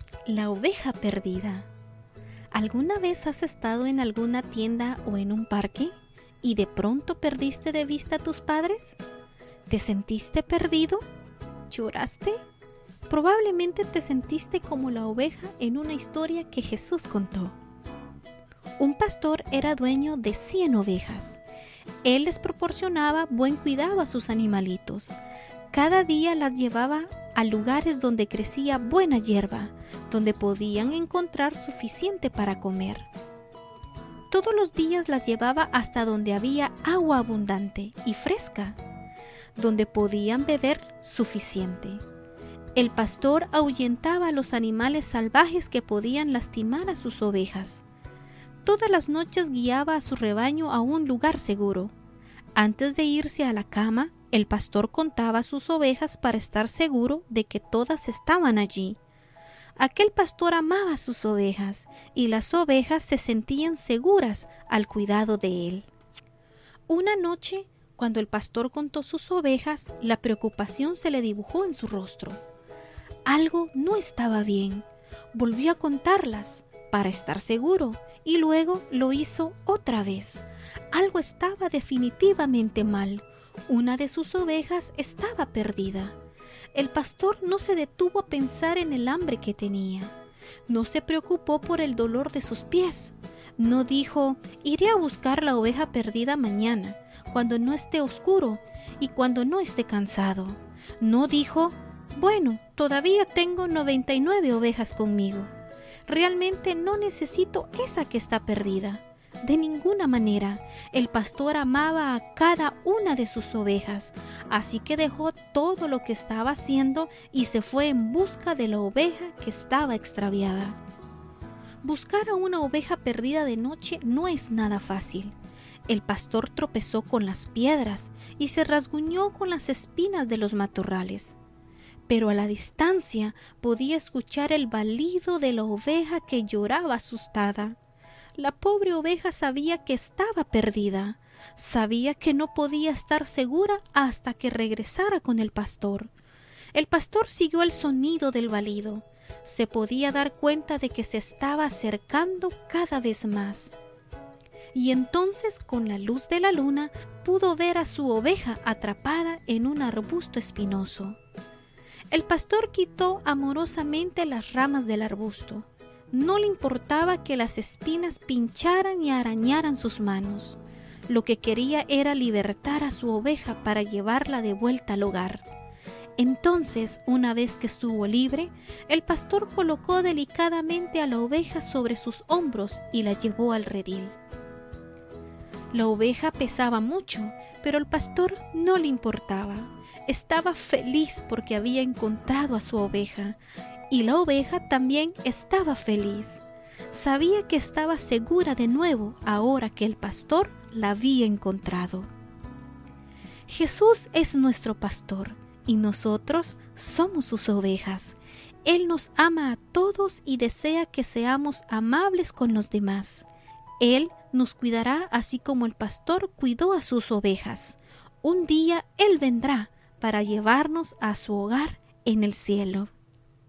La oveja perdida. ¿Alguna vez has estado en alguna tienda o en un parque? Y de pronto perdiste de vista a tus padres? ¿Te sentiste perdido? ¿Lloraste? Probablemente te sentiste como la oveja en una historia que Jesús contó. Un pastor era dueño de 100 ovejas. Él les proporcionaba buen cuidado a sus animalitos. Cada día las llevaba a lugares donde crecía buena hierba, donde podían encontrar suficiente para comer. Todos los días las llevaba hasta donde había agua abundante y fresca, donde podían beber suficiente. El pastor ahuyentaba a los animales salvajes que podían lastimar a sus ovejas. Todas las noches guiaba a su rebaño a un lugar seguro. Antes de irse a la cama, el pastor contaba sus ovejas para estar seguro de que todas estaban allí. Aquel pastor amaba sus ovejas y las ovejas se sentían seguras al cuidado de él. Una noche, cuando el pastor contó sus ovejas, la preocupación se le dibujó en su rostro. Algo no estaba bien. Volvió a contarlas para estar seguro y luego lo hizo otra vez. Algo estaba definitivamente mal. Una de sus ovejas estaba perdida. El pastor no se detuvo a pensar en el hambre que tenía. No se preocupó por el dolor de sus pies. No dijo, iré a buscar la oveja perdida mañana, cuando no esté oscuro y cuando no esté cansado. No dijo, bueno, todavía tengo 99 ovejas conmigo. Realmente no necesito esa que está perdida. De ninguna manera. El pastor amaba a cada una de sus ovejas, así que dejó todo lo que estaba haciendo y se fue en busca de la oveja que estaba extraviada. Buscar a una oveja perdida de noche no es nada fácil. El pastor tropezó con las piedras y se rasguñó con las espinas de los matorrales. Pero a la distancia podía escuchar el balido de la oveja que lloraba asustada. La pobre oveja sabía que estaba perdida, sabía que no podía estar segura hasta que regresara con el pastor. El pastor siguió el sonido del balido. Se podía dar cuenta de que se estaba acercando cada vez más. Y entonces con la luz de la luna pudo ver a su oveja atrapada en un arbusto espinoso. El pastor quitó amorosamente las ramas del arbusto no le importaba que las espinas pincharan y arañaran sus manos. Lo que quería era libertar a su oveja para llevarla de vuelta al hogar. Entonces, una vez que estuvo libre, el pastor colocó delicadamente a la oveja sobre sus hombros y la llevó al redil. La oveja pesaba mucho, pero al pastor no le importaba. Estaba feliz porque había encontrado a su oveja y la oveja también estaba feliz. Sabía que estaba segura de nuevo ahora que el pastor la había encontrado. Jesús es nuestro pastor y nosotros somos sus ovejas. Él nos ama a todos y desea que seamos amables con los demás. Él nos cuidará así como el pastor cuidó a sus ovejas. Un día Él vendrá para llevarnos a su hogar en el cielo.